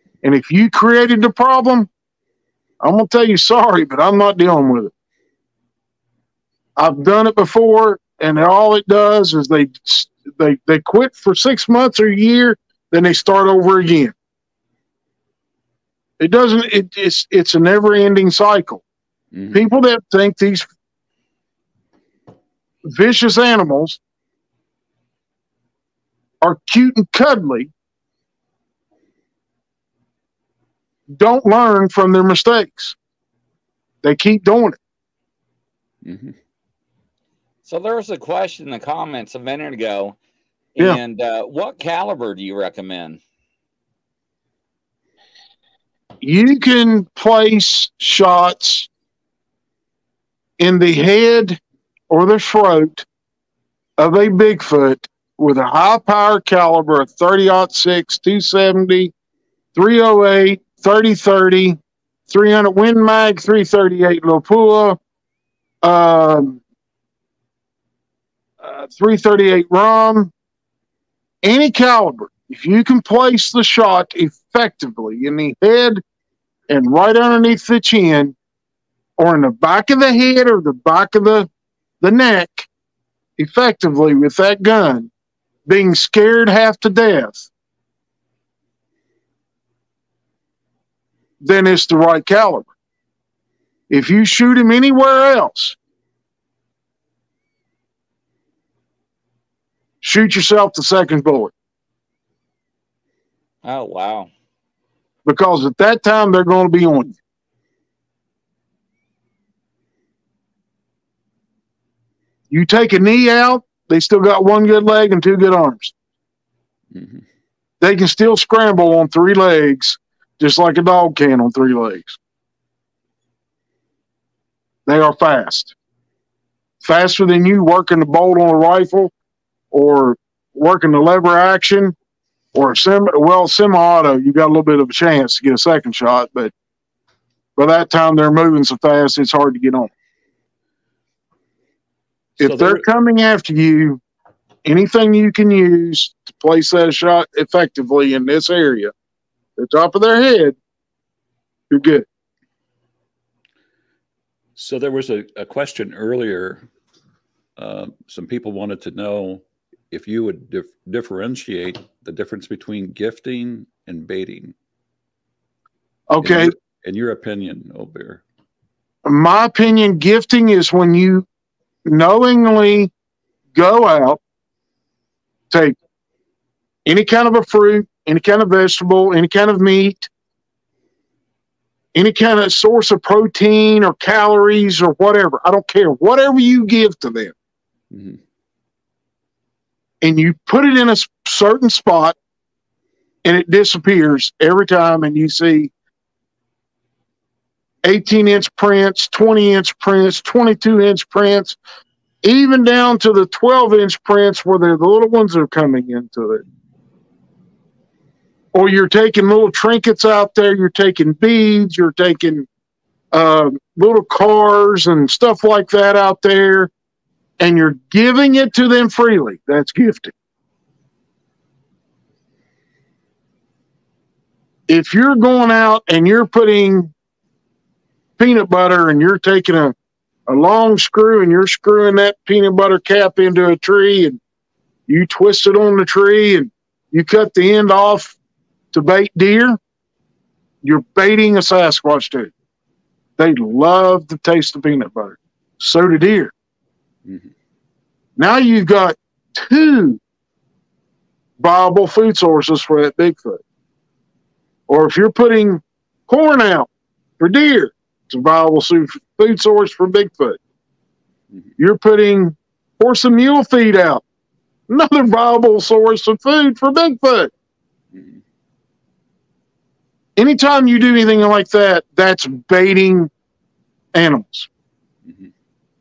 And if you created the problem, I'm going to tell you sorry, but I'm not dealing with it. I've done it before, and all it does is they they they quit for six months or a year, then they start over again. It doesn't. It, it's it's a never ending cycle. mhm. People that think these vicious animals are cute and cuddly don't learn from their mistakes. They keep doing it. Mhm. So there was a question in the comments a minute ago. Yeah. And uh, what caliber do you recommend? You can place shots in the head or the throat of a Bigfoot with a high power caliber of 30 6, 270, 308, 3030, 300 Win Mag, 338 Lapua, um, uh, 338 Rum, any caliber. If you can place the shot effectively in the head and right underneath the chin, or in the back of the head or the back of the, the neck, effectively with that gun, being scared half to death, then it's the right caliber. If you shoot him anywhere else, shoot yourself the second bullet Oh wow. because at that time they're going to be on you. You take a knee out, they still got one good leg and two good arms. hmm They can still scramble on three legs, just like a dog can on three legs. They are fast. Faster than you working the bolt on a rifle or working the lever action or sim well semi-auto, you got a little bit of a chance to get a second shot, but by that time they're moving so fast it's hard to get on. If So they're coming after you, anything you can use to place that shot effectively in this area, the top of their head, you're good. So there was a, a question earlier. Uh, some people wanted to know if you would dif- differentiate the difference between gifting and baiting. Okay. In your, in your opinion, Old Bear. my opinion, gifting is when you knowingly go out, take any kind of a fruit, any kind of vegetable, any kind of meat, any kind of source of protein or calories or whatever. I don't care. Whatever you give to them, Mhm. And you put it in a certain spot and it disappears every time and you see 18 inch prints 20 inch prints 22 inch prints even down to the 12 inch prints where the little ones are coming into it. Or you're taking little trinkets out there you're taking beads you're taking uh, little cars and stuff like that out there and you're giving it to them freely that's gifting if you're going out and you're putting peanut butter and you're taking a, a long screw and you're screwing that peanut butter cap into a tree and you twist it on the tree and you cut the end off to bait deer, you're baiting a Sasquatch too. They love the taste of peanut butter. So do deer. Now you've got two viable food sources for that Bigfoot. Or if you're putting corn out for deer, it's a viable food source for Bigfoot. Mhm. You're putting horse and mule feed out, another viable source of food for Bigfoot. Mhm. Anytime you do anything like that, that's baiting animals.